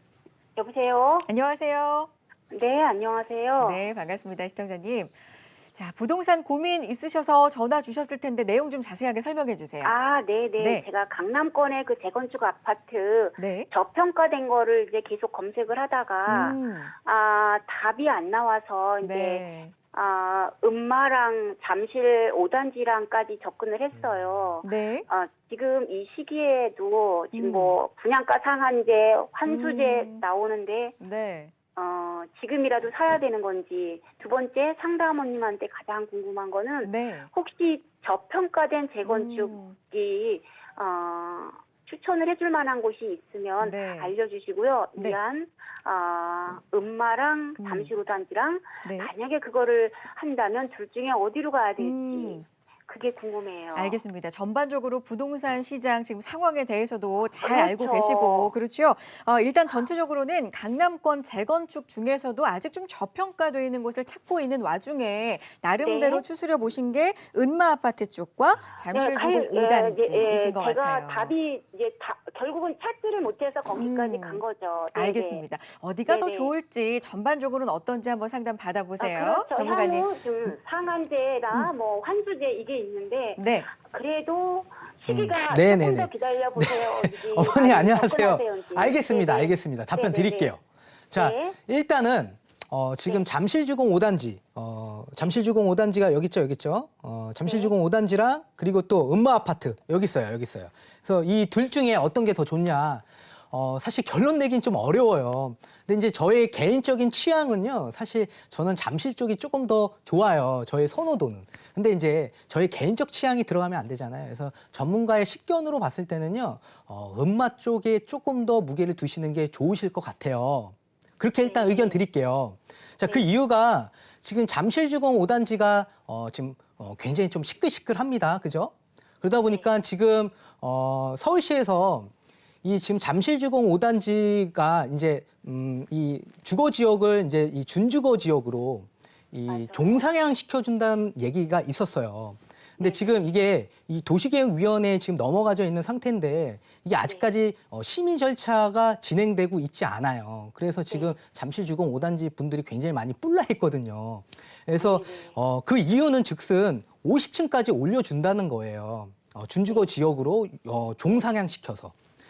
여보세요? 안녕하세요. 네, 안녕하세요. 네, 반갑습니다. 시청자님. 자, 부동산 고민 있으셔서 전화 주셨을 텐데 내용 좀 자세하게 설명해 주세요. 아, 네, 네. 네. 제가 강남권의 그 재건축 아파트 네. 저평가된 거를 이제 계속 검색을 하다가 음, 아, 답이 안 나와서 이제 네. 아, 음마랑 잠실 5단지랑까지 접근을 했어요. 네. 아, 지금 이 시기에도 지금 음. 뭐 분양가 상한제, 환수제 음. 나오는데 네. 어, 지금이라도 사야 되는 건지 두 번째 상담원님한테 가장 궁금한 거는 네. 혹시 저평가된 재건축이 음, 어, 추천을 해줄 만한 곳이 있으면 네. 알려주시고요. 네. 미안, 아, 음마랑 음. 잠시로 단지랑 네. 만약에 그거를 한다면 둘 중에 어디로 가야 될지 음. 그게 궁금해요. 알겠습니다. 전반적으로 부동산 시장 지금 상황에 대해서도 잘 그렇죠. 알고 계시고 그렇죠. 어, 일단 전체적으로는 강남권 재건축 중에서도 아직 좀 저평가되어 있는 곳을 찾고 있는 와중에 나름대로 네. 추스려 보신 게 은마 아파트 쪽과 잠실주공 네, 5단지이신 예, 예, 것 제가 같아요. 답이 이제 다, 결국은 찾지를 못해서 거기까지 음. 간 거죠. 네, 알겠습니다. 어디가 더 네네. 좋을지 전반적으로는 어떤지 한번 상담 네. 받아보세요. 아, 그렇죠. 전문가님. 향후 좀 상한제나 뭐 환수제 이게 있는데 네. 그래도 시기가 음. 조금 네네네. 더 기다려 보세요. 어머니 안녕하세요. 알겠습니다. 알겠습니다. 답변 네네네. 드릴게요. 자, 네. 일단은 어, 지금 네. 잠실주공 5단지, 어, 잠실주공 5단지가 여기 있죠, 여기 있죠. 어, 잠실주공 5단지랑 그리고 또 음마 아파트 여기 있어요, 여기 있어요. 그래서 이 둘 중에 어떤 게 더 좋냐? 어, 사실 결론 내긴 좀 어려워요. 근데 이제 저의 개인적인 취향은요, 사실 저는 잠실 쪽이 조금 더 좋아요. 저의 선호도는. 근데 이제 저의 개인적 취향이 들어가면 안 되잖아요. 그래서 전문가의 식견으로 봤을 때는요, 어, 음마 쪽에 조금 더 무게를 두시는 게 좋으실 것 같아요. 그렇게 일단 네. 의견 드릴게요. 자, 그 네. 이유가 지금 잠실주공 5단지가 어, 지금 어, 굉장히 좀 시끌시끌합니다. 그죠? 그러다 보니까 지금 어, 서울시에서 이 지금 잠실주공 5단지가 이제 음, 이 주거 지역을 이제 이 준주거 지역으로 이. 종상향 시켜준다는 얘기가 있었어요. 근데 네. 지금 이게 이 도시계획위원회에 지금 넘어가져 있는 상태인데 이게 아직까지 어, 심의 절차가 진행되고 있지 않아요. 그래서 지금 잠실주공 5단지 분들이 굉장히 많이 뿔라했거든요. 그래서. 어, 그 이유는 즉슨 50층까지 올려준다는 거예요. 어, 준주거 지역으로 어, 종상향 시켜서.